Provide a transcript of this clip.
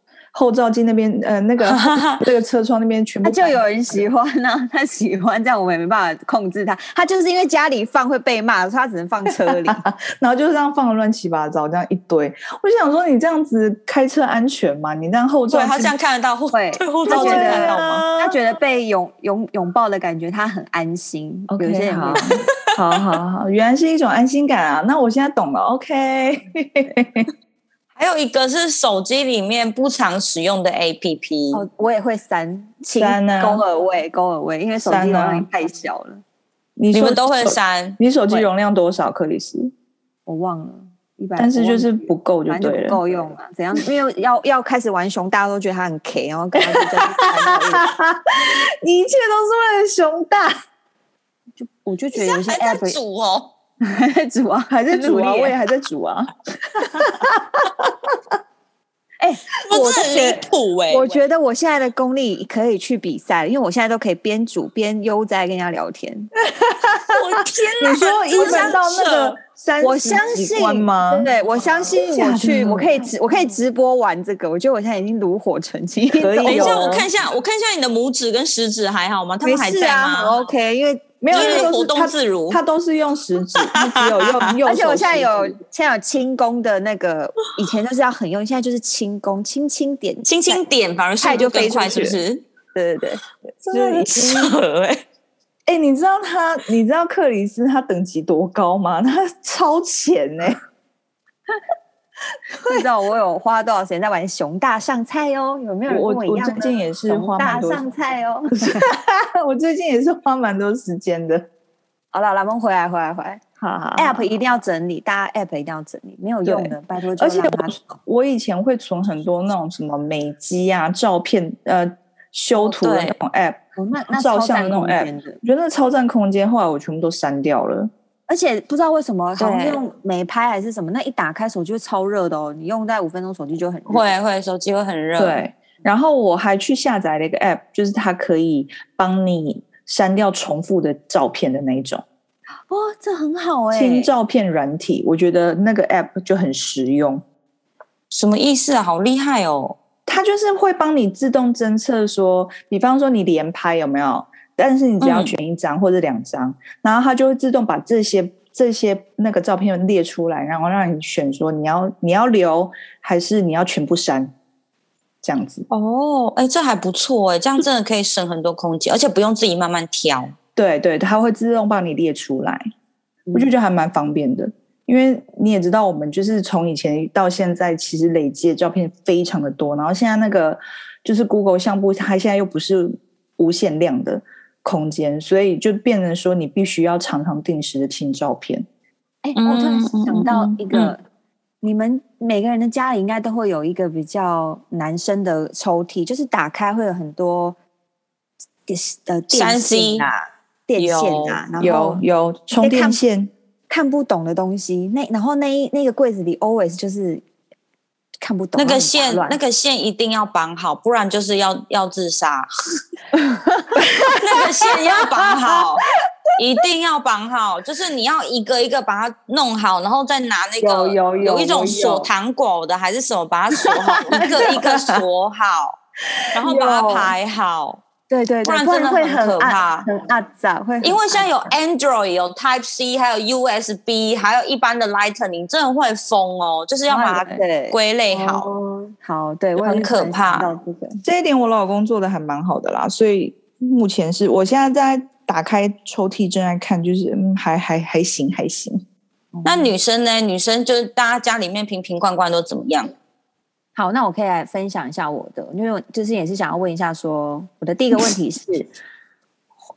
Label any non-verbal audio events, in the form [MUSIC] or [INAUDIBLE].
后照镜那边呃 [LAUGHS] 那个这个车窗那边全他部就有人喜欢呢、他喜欢这样，我们也没办法控制他。他就是因为家里放会被骂，所以他只能放车里。 [LAUGHS] 然后就是这样放的乱七八糟，这样一堆。我就想说，你这样子开车安全吗？你这样后照对镜他这样看得到后，对对后他照镜觉得看得到啊吗？他觉得被拥拥拥抱的感觉，他很安心。 OK，有些人好， [LAUGHS] 好好好，原来是一种安心感啊！那我现在懂了，OK。还有一个是手机里面不常使用的 APP，、哦，我也会删，请删啊勾而位，勾而位，因为手机容量太小了，你你说们都会手？删。你手机容量多少，克里斯？我忘了一百，但是就是我忘记不够就反正对就不了。够用啊。怎样？因为要要开始玩熊，大家都觉得他很 K，然后赶快就这样删掉一个。 [LAUGHS] 一切都是为了熊大，我就觉你得有一现些在还在 app 煮哦，还在 [LAUGHS] 煮啊，还在很煮努啊，力耶我也还在煮啊。哎、我我就真的觉离得，谱哎！我觉得我现在的功力可以去比赛，因为我现在都可以边煮边悠哉跟人家聊天。我天哪！你说一真的般到扯那个三我十相几信关吗？对，我相信假我的去，我可以直，我可以直播玩这个。我觉得我现在已经炉火纯青，可以走等一有下，哦我看一下，我看一下你的拇指跟食指还好吗？他没们还事在啊，很吗？ OK。因为没有，因为那都活是动他自如，他都是用食指，他只有用右手。 [LAUGHS] 而且我现在有，现在有轻功的那个，以前就是要很用，现在就是轻功，轻轻点，轻轻点反而速菜就度飞更出快，是不去 [LAUGHS] 是？对，对对对。就是已经扯哎！哎、你知道他，你知道克里斯他等级多高吗？ [LAUGHS] 他超前呢、不知道我有花多少时间在玩熊大上菜哦？有没有人我跟一我样最呢？近也是熊花大蛮多，上菜哦。 [LAUGHS] 我最近也是花蛮多时间的。好了，好了，我们回来，回来，回来。哈哈 App 一定要整理，大家 App 一定要整理，没有用的，拜托就而且让它我我以前会存很多那种什么美肌啊、照片呃修哦图的对那种 app，、哦那那照超相占的那种空间的。我觉得那超占空间，后来我全部都删掉了。而且不知道为什么，好像是对用美拍还是什么，那一打开手机会超热的哦。你用在五分钟，手机就很热。会会手机会很热，，对，然后我还去下载了一个 app，就是它可以帮你删掉重复的照片的那一种哦，这很好哎、清照片软体，我觉得那个 app 就很实用。什么意思啊？好厉害哦！它就是会帮你自动侦测说，比方说你连拍有没有，但是你只要嗯选一张或者两张，然后它就会自动把这些这些那个照片列出来，然后让你选说你要你要留还是你要全部删，这样子。哦，哎，这还不错哎，这样真的可以省很多空间，而且不用自己慢慢挑。对对，它会自动帮你列出来，我就嗯觉得还蛮方便的。因为你也知道，我们就是从以前到现在，其实累积的照片非常的多。然后现在那个就是 Google 相簿，它现在又不是无限量的空间，所以就变成说你必须要常常定时的清照片。哎、我突然嗯嗯想到嗯一个，你们每个人的家里应该都会有一个比较男生的抽屉，就是打开会有很多电呃电 3C 线啊、电线啊，然有后有充哎看电线，看不懂的东西。那然后那一那个柜子里 always 就是看不懂那然后个很线，杂乱那个线一定要绑好，不然就是要要自杀。 [LAUGHS] 那个线要绑好，一定要绑好，就是你要一个一个把它弄好，然后再拿那个有有有一我有种锁糖果的还是什么，把它锁好，一个一个锁好，然后把它有排好。对对对，不然真的会很很可暗怕很暗杂，会很因为现在有暗 Android、有 Type C、还有 USB、还有一般的 Lightning，真的会疯哦，就是要把它杂对归类好。哦好，对我也很是可突然想怕到这个这一点我老公做的还蛮好的啦。所以目前是我现在在打开抽屉正在看，就是嗯，还还还行还行。那女生呢？女生就是大家家里面瓶瓶罐罐都怎么样？好，那我可以来分享一下我的，因为我就是也是想要问一下说，我的第一个问题是，